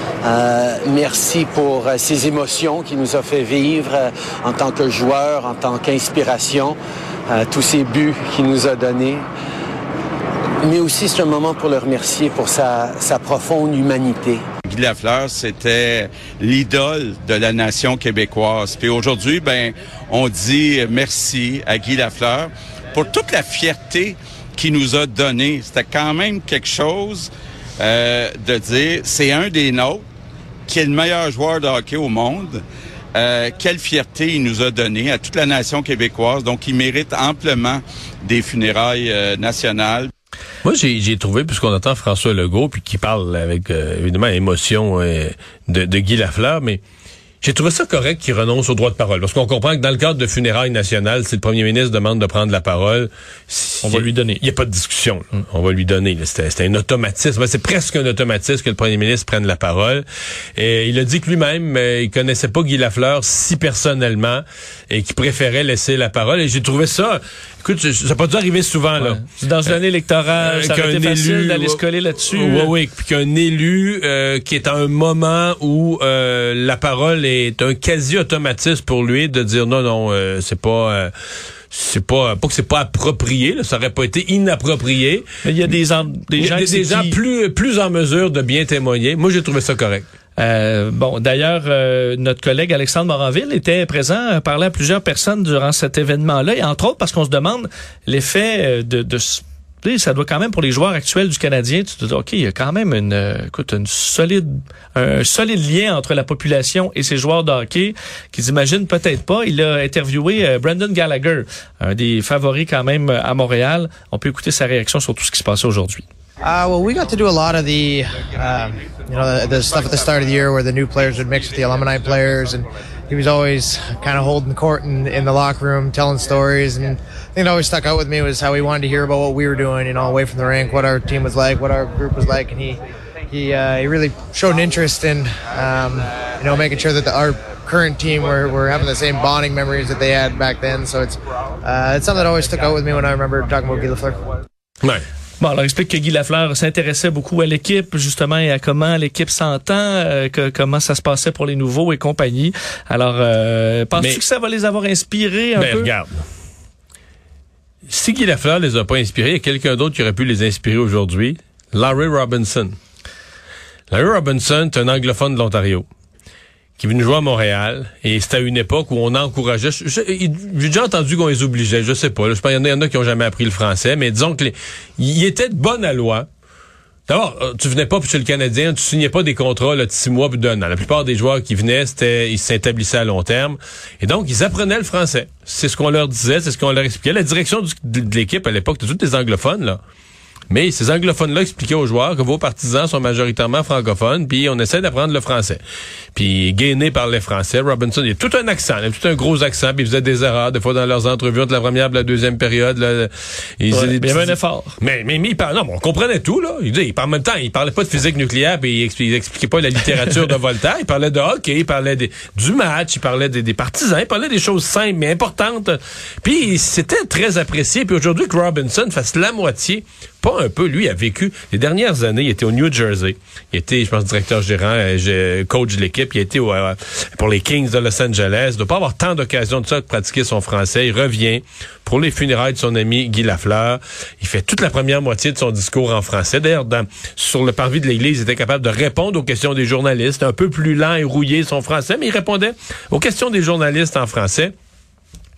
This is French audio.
Euh, merci pour euh, ces émotions qu'il nous a fait vivre euh, en tant que joueur, en tant qu'inspiration, tous ces buts qu'il nous a donnés. Mais aussi, c'est un moment pour le remercier pour sa profonde humanité. Guy Lafleur, c'était l'idole de la nation québécoise. Puis aujourd'hui, ben, on dit merci à Guy Lafleur pour toute la fierté qu'il nous a donnée. C'était quand même quelque chose euh, de dire, c'est un des nôtres qui est le meilleur joueur de hockey au monde. Euh, quelle fierté il nous a donné à toute la nation québécoise. Donc, il mérite amplement des funérailles euh, nationales. Moi, j'ai trouvé, puisqu'on entend François Legault, puis qui parle avec, euh, évidemment, émotion euh, de, de Guy Lafleur, mais j'ai trouvé ça correct qu'il renonce au droit de parole. Parce qu'on comprend que dans le cadre de funérailles nationales, si le premier ministre demande de prendre la parole, On va lui donner. Il n'y a pas de discussion. là. On va lui donner. c'était un automatisme. C'est presque un automatisme que le premier ministre prenne la parole. Et il a dit que lui-même, euh, il connaissait pas Guy Lafleur si personnellement et qu'il préférait laisser la parole. Et j'ai trouvé ça... Écoute, ça n'a pas dû arriver souvent, là. Dans une année électorale, Euh, ça aurait qu'un été facile élu, d'aller se coller là-dessus. Oui, oui. Puis qu'un élu euh, qui est à un moment où euh, la parole est un quasi-automatisme pour lui de dire non, non, euh, c'est pas... euh, c'est pas pas que c'est pas approprié, là, ça aurait pas été inapproprié. Mais il y a des, en- gens, des, des gens qui- plus plus en mesure de bien témoigner. Moi, j'ai trouvé ça correct. Euh, bon, d'ailleurs, euh, notre collègue Alexandre Moranville était présent, euh, parlait à plusieurs personnes durant cet événement-là, et entre autres parce qu'on se demande l'effet de, de ça doit quand même pour les joueurs actuels du Canadien, tu te dis ok, il y a quand même une, euh, écoute, une solide, un solide lien entre la population et ces joueurs de hockey qu'ils imaginent peut-être pas. Il a interviewé euh, Brandon Gallagher, un des favoris quand même euh, à Montréal. On peut écouter sa réaction sur tout ce qui se passait aujourd'hui. Uh, well, we got to do a lot of the, um, you know, the, the stuff at the start of alumni he was always kind of holding court in, in the locker room, telling stories. And the thing that always stuck out with me was how he wanted to hear about what we were doing, you know, away from the rink, what our team was like, what our group was like, and he he uh, he really showed an interest in, um, you know, making sure that the, our current team were, were having the same bonding memories that they had back then. So it's uh, it's something that always stuck out with me when I remember talking about Guy Lafleur. Bon, alors explique que Guy Lafleur s'intéressait beaucoup à l'équipe, justement, et à comment l'équipe s'entend, euh, que, comment ça se passait pour les nouveaux et compagnie. Alors, euh, penses-tu que ça va les avoir inspirés un Ben, peu? regarde. Si Guy Lafleur les a pas inspirés, il y a quelqu'un d'autre qui aurait pu les inspirer aujourd'hui. Larry Robinson. Larry Robinson, c'est un anglophone de l'Ontario qui est venu jouer à Montréal et c'était à une époque où on encourageait. J'ai déjà entendu qu'on les obligeait, je sais pas. là. je pense qu'il y en a- qui ont jamais appris le français, mais disons que il était de bonne à loi. D'abord, euh, tu venais pas chez le Canadien, tu signais pas des contrats là, de six mois puis d'un an. La plupart des joueurs qui venaient, c'était ils s'établissaient à long terme. Et donc, ils apprenaient le français. C'est ce qu'on leur disait, c'est ce qu'on leur expliquait. La direction de l'équipe à l'époque, c'était tous des anglophones, là. Mais ces anglophones-là expliquaient aux joueurs que vos partisans sont majoritairement francophones, puis on essaie d'apprendre le français. Puis Gainé parlait français, Robinson, il y a tout un accent, il y a tout un gros accent, puis il faisait des erreurs, des fois dans leurs entrevues entre la première et la deuxième période. Là, il, ouais, il y avait un effort. Mais, mais, mais il parlait, non, mais on comprenait tout, là. Il, il, en même temps, il parlait pas de physique nucléaire, puis il, expliquait, il expliquait pas la littérature de Voltaire, il parlait de hockey, il parlait des, du match, il parlait des, des, partisans, il parlait des choses simples mais importantes. Puis c'était très apprécié. Puis aujourd'hui, que Robinson fasse la moitié pas un peu. Lui a vécu les dernières années. Il était au New Jersey. Il était, je pense, directeur gérant, euh, coach de l'équipe. Il était euh, pour les Kings de Los Angeles. Il doit pas avoir tant d'occasions de ça de pratiquer son français. Il revient pour les funérailles de son ami Guy Lafleur. Il fait toute la première moitié de son discours en français. D'ailleurs, sur le parvis de l'Église, il était capable de répondre aux questions des journalistes. Un peu plus lent et rouillé son français, mais il répondait aux questions des journalistes en français.